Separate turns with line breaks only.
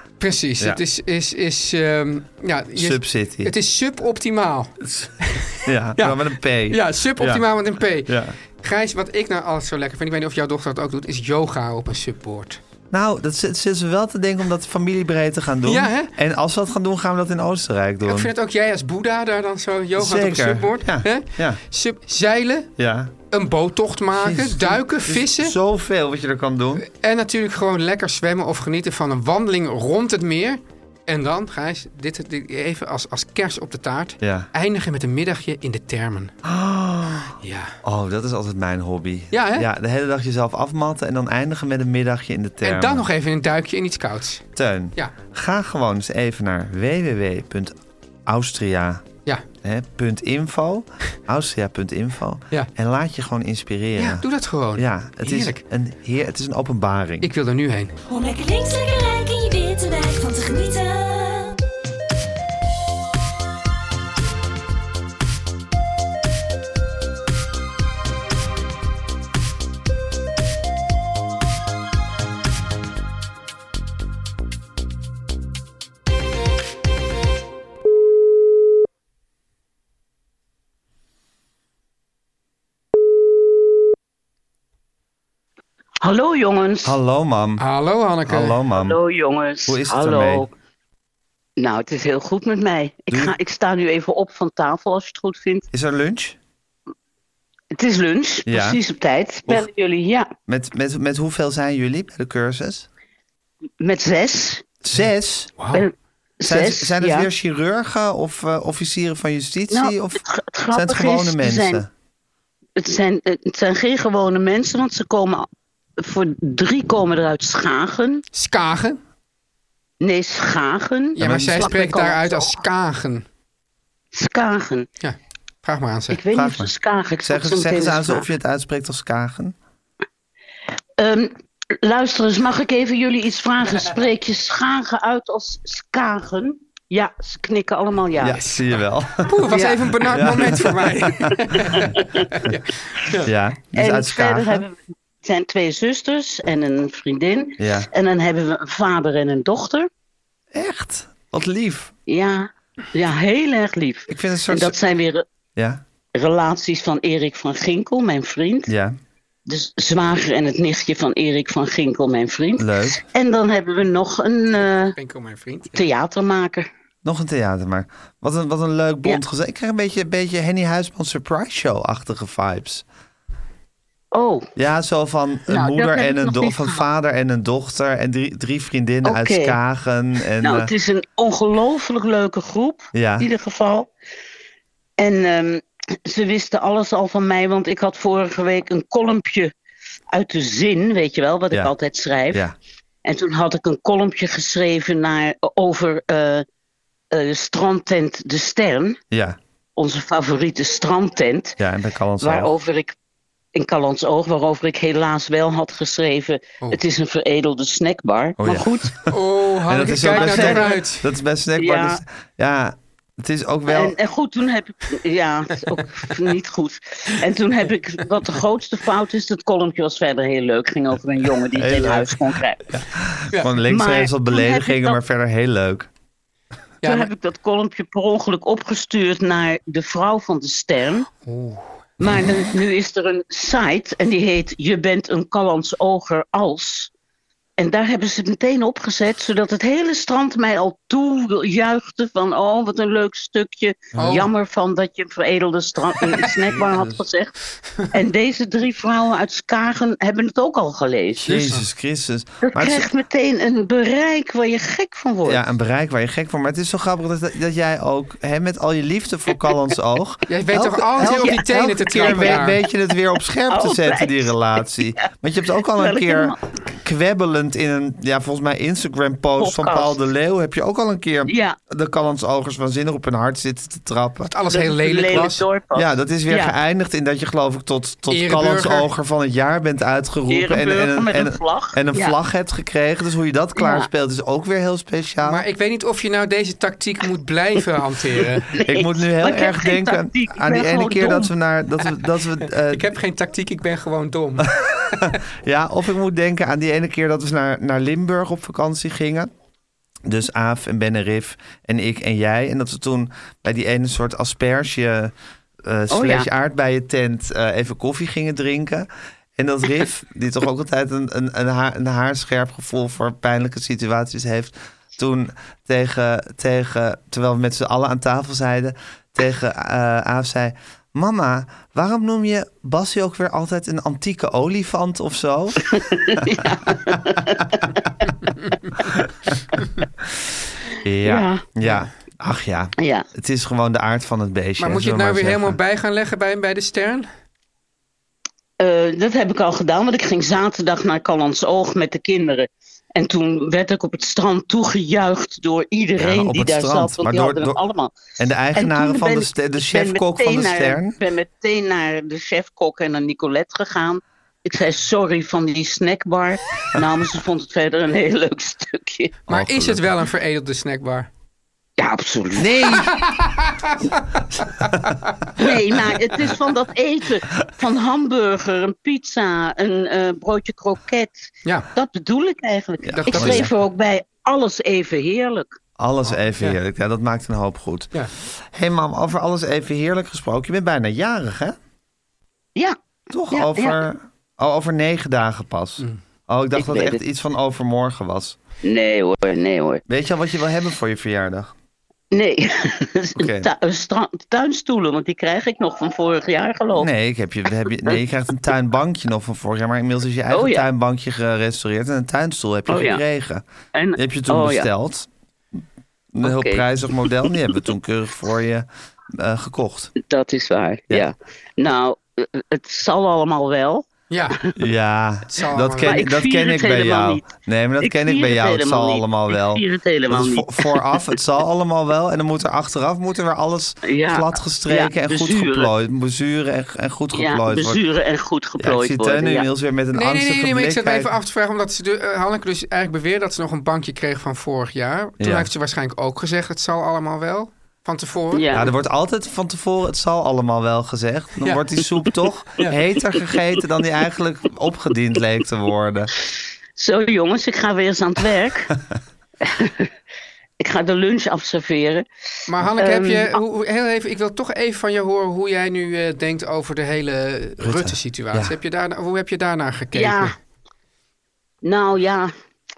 Precies.
Ja.
Het is, is, is ehm, ja, je-
sub City.
Het is suboptimaal.
Ja,
Ja.
maar met een P.
Ja, suboptimaal met een P.
Ja.
Gijs, wat ik nou altijd zo lekker vind, ik weet niet of jouw dochter dat ook doet, is yoga op een subboard.
Nou, dat zit, zit ze wel te denken om dat familiebreed te gaan doen.
Ja, hè?
En als we dat gaan doen, gaan we dat in Oostenrijk doen.
Ik vind het ook jij als Boeddha daar dan zo yoga op een
Zeker.
subboard.
Ja,
hè?
ja.
Sub, zeilen,
Ja.
een boottocht maken,
Jezus,
duiken,
er is
vissen.
Zoveel wat je er kan doen.
En natuurlijk gewoon lekker zwemmen of genieten van een wandeling rond het meer. En dan, Gijs, dit, dit even als, als kers op de taart.
Ja.
Eindigen met een middagje in de termen. Ja.
Oh, dat is altijd mijn hobby.
Ja, hè?
Ja, de hele dag jezelf afmatten en dan eindigen met een middagje in de term.
En dan nog even een duikje in iets kouds.
Teun,
Ja.
ga gewoon eens even naar www.austria.info.
Ja.
Austria.info.
Ja.
En laat je gewoon inspireren.
Ja, doe dat gewoon.
Ja, het, is
Heerlijk.
een, heer, het is een openbaring.
Ik wil er nu heen.
Om lekker links, lekker rechts in je witte wijk van te genieten.
Hallo jongens.
Hallo, mam.
Hallo Hanneke.
Hallo, mam.
Hallo, jongens.
Hoe is het
Hallo.
ermee?
Nou, het is heel goed met mij. Ik, ga, ik sta nu even op van tafel als je het goed vindt.
Is er lunch?
Het is lunch,
Ja.
precies op tijd. Bellen jullie, ja,
Met, met, met hoeveel zijn jullie bij de cursus?
met zes.
Zes?
Ben-
Zijn,
zes,
zijn het
ja.
weer chirurgen of eh, officieren van justitie?
Nou,
of
het gra- het
zijn het
grappige
gewone
is, er
mensen?
zijn- Het zijn, eh, het zijn geen gewone mensen, want ze komen... Voor drie komen er uit Schagen.
Skagen.
Nee, Schagen.
Ja, maar zij
Vlakbij
spreekt daaruit als
Kalmthoog.
Skagen.
Skagen.
Ja, vraag maar aan ze.
Ik weet
Vraag
niet of
maar.
ze Skagen... Ik zal
Zeg,
het zo
zeg
meteen
eens aan
eens
ze of
vragen.
je het uitspreekt als Kagen.
Ehm, luister eens, mag ik even jullie iets vragen? Spreek je schagen uit als skagen? Ja, ze knikken allemaal ja.
Ja, zie je wel.
Poeh, was
Ja.
even een benard moment voor mij.
ja, dus
en
uit
verder
Skagen.
hebben we, het zijn twee zusters en een vriendin.
Ja.
En dan hebben we een vader en een dochter.
Echt? Wat lief.
Ja, ja heel erg lief.
Ik vind het
En
soort...
dat zijn weer
Ja,
relaties van Erik van Ginkel, mijn vriend.
ja.
de zwager en het nichtje van Erik van Ginkel, mijn vriend.
Leuk.
En dan hebben we nog een eh,
Ginkel, mijn vriend.
theatermaker.
Nog een theater, maar wat een, wat een leuk bond gezin. Ik krijg een beetje, een beetje Henny Huisman surprise show-achtige vibes.
Oh,
Ja, zo van een
Nou, dat
moeder
heb
en
ik
een
nog
do-
niet
van
gehad.
vader en een dochter en drie, drie vriendinnen uit
Oké.
Skagen. En,
nou,
eh,
het is een ongelooflijk leuke groep,
Ja.
in ieder geval. En ehm, ze wisten alles al van mij, want ik had vorige week een kolompje uit de zin, weet je wel, wat
Ja.
ik altijd schrijf.
ja.
En toen had ik een kolompje geschreven naar, over eh eh, strandtent De Stern.
Ja,
Onze favoriete strandtent.
ja, en bij Callans
waarover ik in Callans Oog, waarover ik helaas wel had geschreven.
Oh.
Het is een veredelde snackbar.
Oh,
maar
ja.
goed.
Oh,
En
Harry,
dat is
kijk
ook bij
nou
Snack-
toch uit.
Dat is bij Snackbar.
Ja.
dus- ja, het is ook wel...
En, en goed, toen heb ik. Ja, het is ook niet goed. En toen heb ik. Wat de grootste fout is, dat kolompje was verder heel leuk. Ging over een jongen die het
Heel
in
leuk.
huis kon krijgen.
Gewoon links
Maar
en rechts wat
toen heb ik
beledigingen,
dat-
maar verder heel leuk.
Ja,
toen
maar-
heb ik dat kolompje per ongeluk opgestuurd naar de vrouw van de Stern. Maar nu, nu is er een site en die heet Je bent een Callans Oger als. En daar hebben ze het meteen opgezet, zodat het hele strand mij al toejuichte van oh, wat een leuk stukje.
Oh.
Jammer van dat je een veredelde strand een snackbar had gezegd. En deze drie vrouwen uit Skagen hebben het ook al gelezen. Dus
Jezus Christus.
dat
Maar het is-
krijgt meteen een bereik waar je gek van wordt.
ja, een bereik waar je gek voor. Maar het is zo grappig dat, dat jij ook, hè, met al je liefde voor Callans Oog...
Jij weet toch altijd op die tenen
elke
te
keer
trappen
weet,
daar.
weet je het weer op scherp te zetten,
Altijd.
die relatie. Want je hebt ook al een
Terwijl ik
keer
helemaal-
kwebbelend in een, ja, volgens mij Instagram-post van
Podcast.
Paul de Leeuw... heb je ook al een keer
Ja.
de Callans Ogers waanzinnig op hun hart zitten te trappen.
Dat alles heel
het een
lelijk was.
dorp was.
Ja, dat is weer
Ja.
geëindigd in dat je geloof ik tot, tot
Ereburger.
Callans-oger van het jaar bent uitgeroepen.
Ereburger met
en,
een vlag.
en een
Ja.
vlag hebt gekregen. Dus hoe je dat klaarspeelt is ook weer heel speciaal.
Maar ik weet niet of je nou deze tactiek moet blijven hanteren.
ik moet nu heel
maar ik heb
erg
geen
denken
tactiek. Ik
aan die
ben
ene
gewoon
keer dat we
dom.
naar... Dat we, dat we, eh,
Ik heb geen tactiek, ik ben gewoon dom.
Ja, of ik moet denken aan die ene keer dat we naar, naar Limburg op vakantie gingen. Dus Aaf en Ben en Rif en ik en jij. En dat we toen bij die ene soort asperge eh slash
Oh ja.
aardbeien tent eh, even koffie gingen drinken. En dat Rif, die toch ook altijd een, een, een, haar, een haarscherp gevoel voor pijnlijke situaties heeft. Toen tegen, tegen terwijl we met z'n allen aan tafel zeiden, tegen eh, Aaf zei... Mama, waarom noem je Bassie ook weer altijd een antieke olifant of zo? Ja.
Ja.
ja. Ach ja.
Ja.
Het is gewoon de aard van het beestje.
Maar moet je het
zullen we
nou weer
zeggen.
helemaal bij gaan leggen bij, bij de stern?
Eh, dat heb ik al gedaan, want ik ging zaterdag naar Callans Oog met de kinderen. En toen werd ik op het strand toegejuicht door iedereen
Ja, op
die
het
daar
strand,
zat. Want
maar
die
door-
hadden het
door-
allemaal.
En de
En
eigenaren
toen
van
ben
de,
ik-
ste- de
ben
chefkok
meteen
van de
naar-
Stern.
Ik ben meteen naar de chefkok en naar Nicolette gegaan. Ik zei sorry van die snackbar. nou, maar ze vond het verder een heel leuk stukje.
Maar is het wel een veredelde snackbar?
Ja, absoluut.
Nee,
Nee, maar het is van dat eten. Van hamburger, een pizza, een eh, broodje kroket.
Ja.
Dat bedoel ik eigenlijk.
dat-
ik
dat
schreef
is-
er ook bij, alles even heerlijk.
alles even heerlijk. Ja, dat maakt een hoop goed.
Ja.
hey mam, over alles even heerlijk gesproken. Je bent bijna jarig, hè?
Ja,
Toch?
Ja, Mm.
over, Oh, over negen dagen pas. Oh, ik dacht
Ik
dat
weet
het echt
het.
iets van overmorgen was.
nee hoor, nee hoor.
Weet je al wat je wil hebben voor je verjaardag?
Nee, Een
Oké.
tu- een stra- tuinstoelen, want die krijg ik nog van vorig jaar geloof ik.
Nee, ik heb je, heb je, nee, je krijgt een tuinbankje nog van vorig jaar. Maar inmiddels is je eigen
Oh, ja.
tuinbankje gerestaureerd. En een tuinstoel heb je
Oh, ja.
gekregen.
En-
Die heb je toen
oh, ja.
besteld. Een heel
Oké.
prijzig model. Die hebben we toen keurig voor je eh, gekocht.
Dat is waar,
Ja.
ja. Nou, eh, het zal allemaal wel.
Ja,
Ja,
zal
dat
allemaal
ken,
Maar
ik-
ik
dat
vier
ken
het
ik bij
helemaal
jou.
niet.
Nee, maar dat
Ik
ken ik
vier
bij
het
jou. Het zal
helemaal niet.
allemaal
Ik
wel.
vier het helemaal
Dat is
niet.
vo- vooraf, het zal allemaal wel. En dan moet er achteraf moet er weer alles
Ja,
glad gestreken
ja,
en goed
bezuren.
geplooid. Bezuren en, en goed
Ja,
geplooid worden.
bezuren en goed
Ja, ik
geplooid
zie Teun
worden.
nu
ja.
inmiddels weer met een
Nee, nee,
angstige
nee, nee, maar ik
blik
zat me even
kijken.
af te vragen. Omdat ze de, eh, Hanneke dus eigenlijk beweert dat ze nog een bankje kreeg van vorig jaar. Toen
Ja.
heeft ze waarschijnlijk ook gezegd, het zal allemaal wel. Van tevoren.
Ja.
Ja, Nou, er wordt altijd van tevoren, het zal allemaal wel gezegd. Dan
Ja.
wordt die soep toch heter gegeten dan die eigenlijk opgediend leek te worden.
Zo jongens, ik ga weer eens aan het werk. Ik ga de lunch afserveren.
Maar Hanneke,
Ehm,
heb je, hoe- hoe- heel even, ik wil toch even van je horen hoe jij nu eh, denkt over de hele Rutte-situatie.
ja.
Heb je daar, hoe heb je daarnaar gekeken?
Ja. Nou ja,